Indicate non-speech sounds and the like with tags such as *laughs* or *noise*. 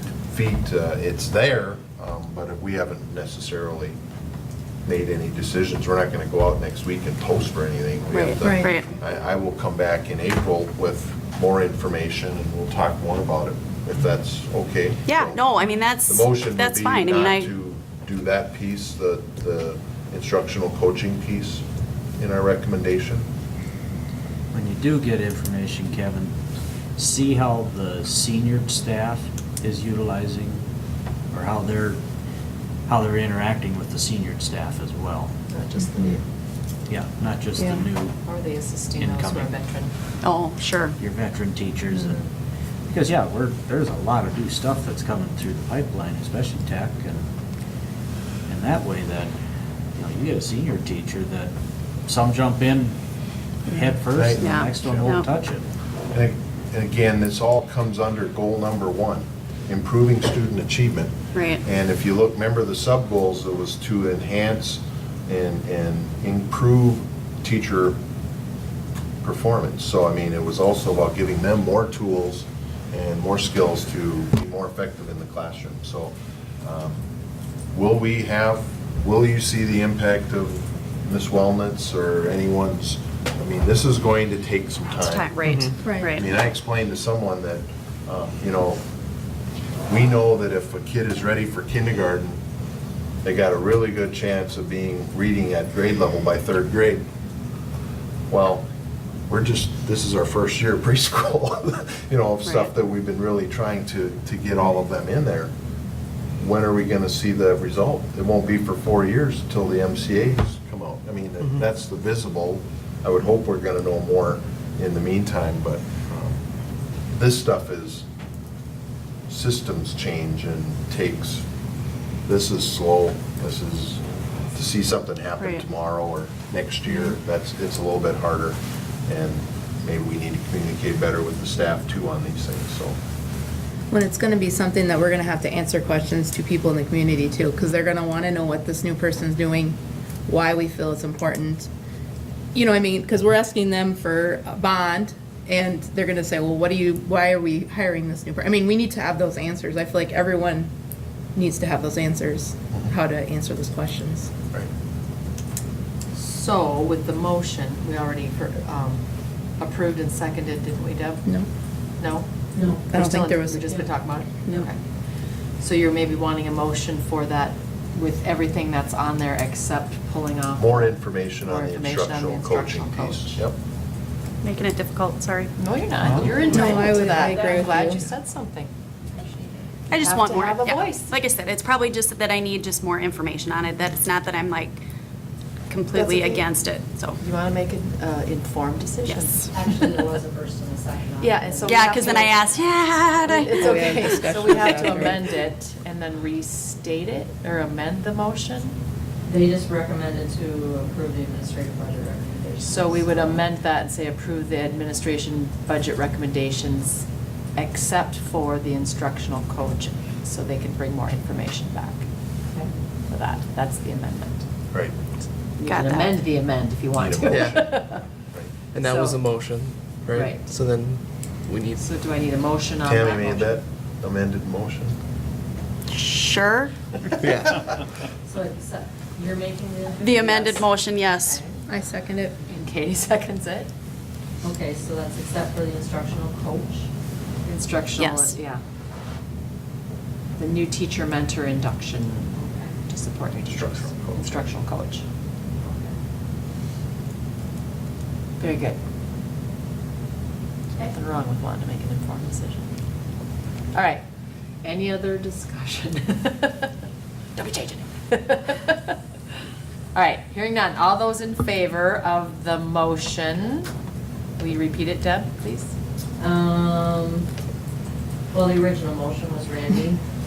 feet. Uh, It's there, um, but we haven't necessarily made any decisions. We're not going to go out next week and post for anything. We have to- Right. Right. I, I will come back in April with more information, and we'll talk more about it, if that's okay. Yeah, no, I mean, that's, The motion would that's be fine. I mean, not I, to do that piece, the, the instructional coaching piece in our recommendation. When you do get information, Kevin, see how the senior staff is utilizing, or how they're, how they're interacting with the senior staff as well. Not just the new. Yeah, not just the Yeah. new, Are they assisting those who are Incoming. veteran? oh, sure. your veteran teachers and, Mm-hmm. because, yeah, we're, there's a lot of new stuff that's coming through the pipeline, especially tech and, and that way that, you know, you get a senior teacher that some jump in head first Mm-hmm. and Yeah. the next one Yeah. won't touch it. And ag- and again, this all comes under goal number one, improving student achievement. Right. And if you look, remember the sub-goals, it was to enhance and, and improve teacher performance. So, I mean, it was also about giving them more tools and more skills to be more effective in the classroom. So, um, will we have, will you see the impact of Miss Wellness or anyone's? I mean, this is going to take some It's time, right, Right. I right. mean, I explained to someone that, um, you know, we know that if a kid is ready for kindergarten, they got a really good chance of being, reading at grade level by third grade. Well, we're just, this is our first year of *laughs* preschool, you know, of stuff Right. that we've been really trying to, to get all of them in there. When are we gonna see the result? It won't be for four years until the MCA's come out. I mean, that's the visible, I would hope we're gonna know more in the meantime, but um, this stuff is, systems change and takes, this is slow, this is, to see something happen Right. tomorrow or next year, Mm-hmm. that's, it's a little bit harder. And maybe we need to communicate better with the staff too on these things, so. When it's gonna be something that we're gonna have to answer questions to people in the community too, because they're gonna wanna know what this new person's doing, why we feel it's important. You know, what I mean, because we're asking them for a bond, and they're gonna say, well, what do you, why are we hiring this new person? I mean, we need to have those answers. I feel like everyone needs to have those answers, how to answer those questions. Right. So with the motion, we already heard, um, approved and seconded, didn't we, Deb? No? No? No. I We're don't still think in- there was. We've just been talking about it? No. Okay. So you're maybe wanting a motion for that with everything that's on there except pulling off? More information on More the information on the instructional coaching instructional piece. coach. Yep. Making it difficult, sorry. No, you're not. You're No, I entitled to would- I that. agree I'm with glad you. you said something. I just Have want to more. have a yeah. voice. Like I said, it's probably just that I need just more information on it, that it's not that I'm like completely okay. against it, so. You want to make an uh, informed decision? Yes. Actually, there was a first and a second on it. Yeah, and so- we Yeah, have because to- then I asked, yeah, how do I-" It's We had okay, so discussions we have to after. amend it and then restate it or amend the motion? They just recommended to approve the administrative budget recommendation. So we would amend that and say approve the administration budget recommendations except for the instructional coach, so they can bring more information back Okay. for that. That's the amendment. Right. You Got can that. amend the amend if you want Need a to. *laughs* And that was So- a motion, right? Right. So then we need, So do I need a motion on that? Tammy made motion? that amended motion. Sure. yeah, *laughs* So it's, uh, you're making the. The amended Yes. motion, yes. I second it. And Katie *laughs* seconds it. Okay, so that's except for the instructional coach. Instructional, Yes. yeah. The new teacher mentor induction to support new teachers. Instructional coach. Instructional coach. Okay. Very good. Nothing wrong with wanting to make an informed decision. All right, any other discussion? *laughs* Don't be changing it. *laughs* All right, hearing none, all those in favor of the motion, will you repeat it, Deb, please? Um, well, the original motion was Randy